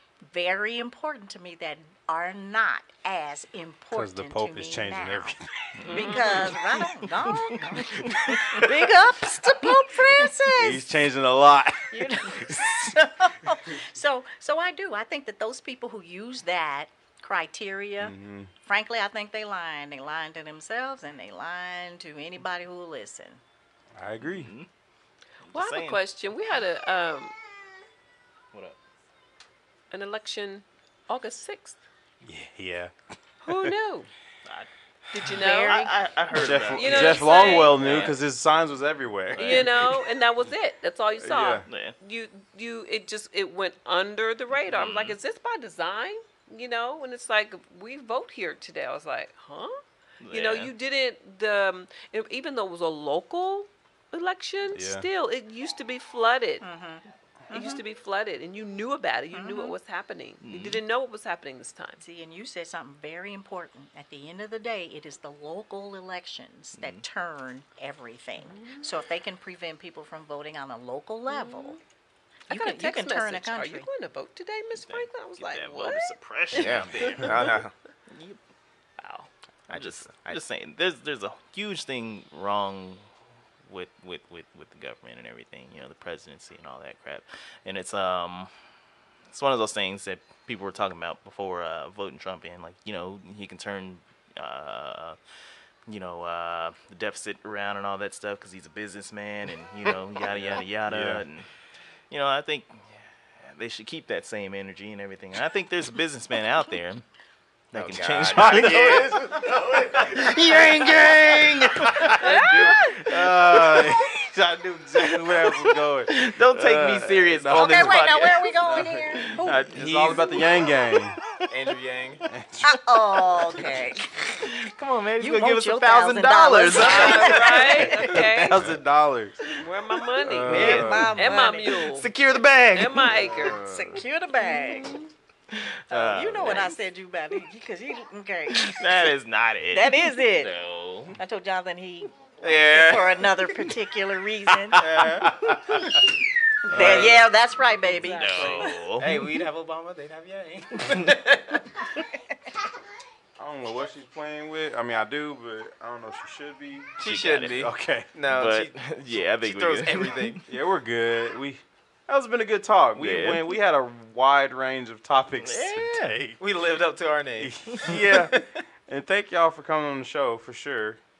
very important to me that are not as Because important the Pope to is me changing now. everything. because right on, gone. big ups to pope francis He's changing a lot. you know? so, so so i do i think that those people who use that criteria frankly i think they lying they lying to themselves and they lying to anybody who will listen I agree. Well, I have a saying. question. We had a um, What up? an election August 6th. Yeah. Yeah. Who knew? Did you know? I, I, I heard Jeff, about You know what Jeff I'm saying? Longwell knew Yeah. because his signs was everywhere. you know, and that was it. That's all you saw. Yeah. Yeah. You you it just it went under the radar. I'm Mm-hmm. like, is this by design? You know, and it's like we vote here today. I was like, huh? You know, Yeah. you didn't the um, it- even though it was a local election, Yeah. still it used to be flooded. Mm-hmm. It used to be flooded, and you knew about it. You knew what was happening. You Mm-hmm. didn't know what was happening this time. See, and you said something very important. At the end of the day, it is the local elections that turn everything. So if they can prevent people from voting on a local Mm-hmm. level, I you got can, a you text can turn a message. Are you country. going to vote today, Miss Franklin? I was Get like, that what? voter suppression Yeah, out there. No, no. Wow. I I'm just, just, I, I'm just saying, there's there's a huge thing wrong with with with with the government and everything. You know, the presidency and all that crap. And it's um, it's one of those things that people were talking about before uh, voting Trump in. Like, you know, he can turn. Uh, you know uh, the deficit around and all that stuff because he's a businessman and you know yada yada yada Yeah. and you know I think they should keep that same energy and everything and I think there's a businessman out there that Oh, can God. change my Yang gang. Uh, I knew exactly where I was going. Don't take me serious on Okay, this wait, now podcast. where are we going here? Who- It's all about the Yang Gang. Andrew Yang. Oh, okay. Come on, man. He's You gonna give want us your a thousand dollars. right? Okay. Thousand dollars. Where my money? Uh, Where my and my mule. Secure the bag. and my acre. Secure the bag. Mm. Oh, you know what I said you about because he okay. Uh, that is not it. That is it. no. I told Jonathan he Yeah. for another particular reason. Then, yeah, that's right, baby. No. Hey, we'd have Obama, they'd have Yang. I don't know what she's playing with. I mean, I do, but I don't know if she should be. She, She got shouldn't it. be. Okay. No, But she, yeah, I she think we throws good. everything. Yeah, we're good. We that was been a good talk. We Yeah. went, we had a wide range of topics. Yeah. We lived up to our name. yeah. And thank y'all for coming on the show for sure.